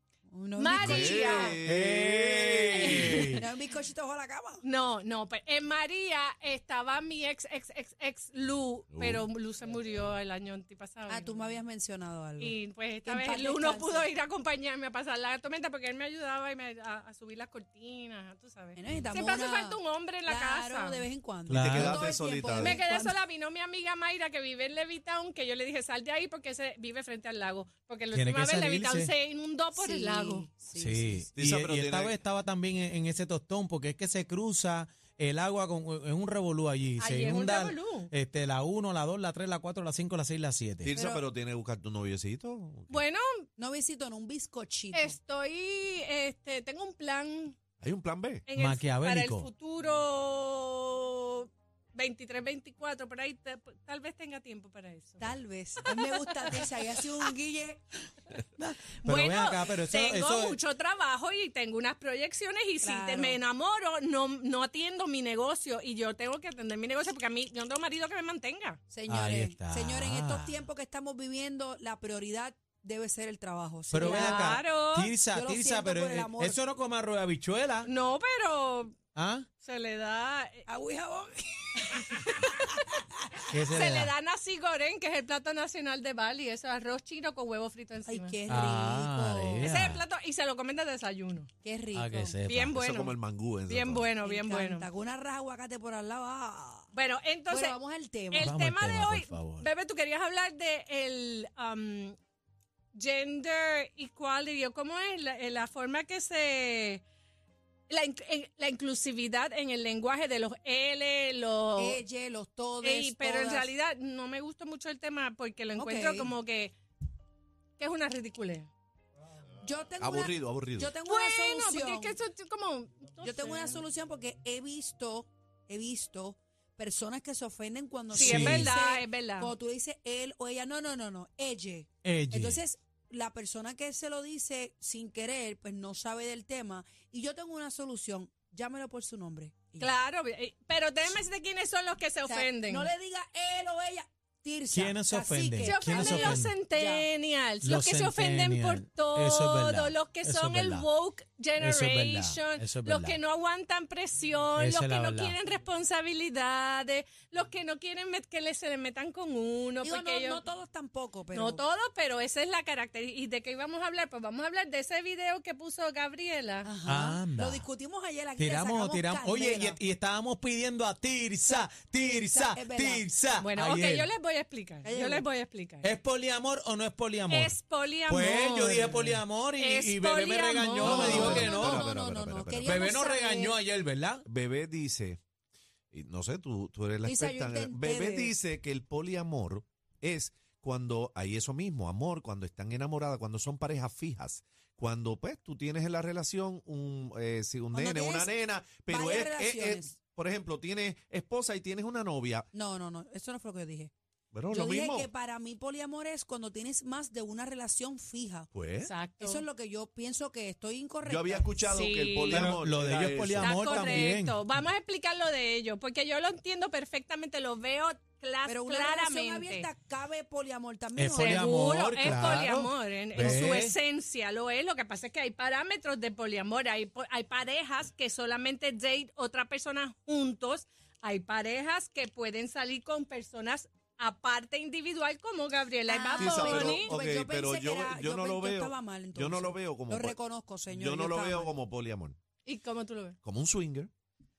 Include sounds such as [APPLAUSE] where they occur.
Unos María. ¡Ey! bizcochitos- [LAUGHS] unos bizcochitos bajo la cama. No, no, pero en María estaba mi ex, ex, ex, ex Lu, pero Lu se murió el año antipasado. Ah, tú me habías mencionado algo. Y pues esta En vez paz Lu no descanse. pudo ir a acompañarme a pasar la tormenta porque él me ayudaba y me, a, a subir las cortinas, tú sabes. Bueno, necesitamos Siempre hace una- falta un hombre en la claro, casa. de vez en cuando. Claro. Te No quedaste todo el solita. tiempo, de Me vez en quedé cuando. sola, vino mi amiga Mayra que vive en Levitown, que yo le dije, sal de ahí porque se vive frente al lago. Porque la Tiene última que vez Levitown salirse. se inundó por el lago. Sí, sí. Y, e, Esa, y pero esta tiene- vez estaba también en, en ese tostón, porque es que se cruza el agua con, en un revolú allí. se Allí es un inunda revolú. este, la 1, la 2, la 3, la 4, la 5, la 6, la 7. Tirsa, Pero- pero tienes que buscar tu noviecito. Bueno, No visito, no un bizcochito. estoy, este, tengo un plan Hay un plan B. en el- para el Maquiavélico. futuro 23, 24, por ahí ta- tal vez tenga tiempo para eso. Tal vez. A mí me gusta Tirsa. Había sido un guille. Pero ven acá, pero eso- tengo eso- mucho trabajo y tengo unas proyecciones y si te- Claro. me enamoro, no, no atiendo mi negocio y yo tengo que atender mi negocio porque a mí yo no tengo marido que me mantenga. Ahí Señores, está. señores, en estos tiempos que estamos viviendo, la prioridad debe ser el trabajo. sí. Pero Claro. ven acá. Yo Tirsa, lo Tirsa, siento pero por el eh, amor. eso no come arroz de habichuela. No, pero ¿Ah? se le da... eh, Agua y jabón. ¿Qué Se le da nasi goreng, que es el plato nacional de Bali, eso arroz chino con huevo frito Ay, encima. qué rico. Ah, yeah. Ese es el plato y se lo comen de desayuno. Qué rico. Ah, que sepa. Bien Eso como el bueno. mangú. ¿eh? en Bien Santo bueno, Me bien bueno. encanta, Con una raja de aguacate por al lado. ah. Bueno, entonces bueno, vamos al tema. El Vamos al tema, de tema, por hoy, favor. Bebe, tú querías hablar de el um, gender equality o cómo es la, eh, la forma que se la, in- eh, la inclusividad en el lenguaje de los L, los Ella, los todos. Ey, pero en Eh, todas. realidad no me gusta mucho el tema porque lo encuentro Ok. como que que es una ridiculez. Yo tengo una- Aburrido, aburrido. Yo tengo Bueno, una porque solución. es que eso es como no yo tengo sé. una solución porque he visto, he visto personas que se ofenden cuando Sí, tú Sí. es le verdad, dices- es verdad. Cuando tú le dices él o ella, no, no, no, no, ella. Ella. Entonces, la persona que se lo dice sin querer, pues no sabe del tema. Y yo tengo una solución. Llámelo por su nombre. Y ya. Claro, eh, pero déjame decirte quiénes son los que se O sea, ofenden. No le diga él o ella. Tirsa. ¿Quiénes se cacique. ofenden? Se ¿Quiénes ofenden los ofenden? centennials, los, Los que se ofenden por centennials. Eso es todo, verdad, los que eso son es el verdad. woke es verdad, Generation, eso es los verdad. que no aguantan presión, Esa los es la que no verdad. quieren responsabilidades, los que no quieren met- que le- se le metan con uno. Digo, porque no, ellos- no todos tampoco, pero. no todo, pero esa es la característica. ¿Y de qué íbamos a hablar? Pues vamos a hablar de ese video que puso Gabriela. Ajá. Anda. Lo discutimos ayer aquí. le Tiramos, sacamos tiramos. Oye, candela. y, y estábamos pidiendo a Tirsa, Tirsa, Es verdad. Tirsa. Bueno, ayer. ok, yo les voy a explicar. Ayer. Yo les voy a explicar. ¿Es poliamor o no es poliamor? Es poliamor. Pues yo dije poliamor y, Es y Bebé me poliamor. regañó, me dijo que no. No, no, no, Espera, no, espera, no, espera, queríamos Bebé nos saber. regañó ayer, ¿verdad? Bebé dice, y no sé, tú, tú eres la Lisa, yo experta. en el- intenté Bebé de- dice que el poliamor es cuando hay eso mismo, amor, cuando están enamoradas, cuando son parejas fijas. Cuando pues tú tienes en la relación un, eh, si un Cuando nene, una tienes nena, pero es, varias es- es- relaciones. por ejemplo, tienes esposa y tienes una novia, No, no, no. Eso no fue lo que yo dije. pero lo yo dije mismo. que para mí poliamor es cuando tienes más de una relación fija. Pues, Exacto. Eso es lo que yo pienso que estoy incorrecta. yo había escuchado Sí. que el Pero poliamor lo de era ellos es eso. Está poliamor correcto. también. Vamos a explicar lo de ellos, porque yo lo entiendo perfectamente, lo veo clas- Pero una relación claramente. abierta cabe poliamor también. Es ¿o no? poliamor. Seguro, es claro. poliamor en, en ¿Ves? su esencia, lo es. Lo que pasa es que hay parámetros de poliamor. Hay, po- hay parejas que solamente date otra persona juntos. Hay parejas que pueden salir con personas aparte individual, como Gabriela Ah, y Sí, Bad sabe, pero- oh, Bunny. ok, yo pensé pero que yo- era- yo no pe- lo veo. estaba mal, Yo no entonces. lo veo como Lo pol- reconozco, señor. Yo no lo estaba veo mal. como poliamor, ¿Y cómo tú lo ves? como un swinger.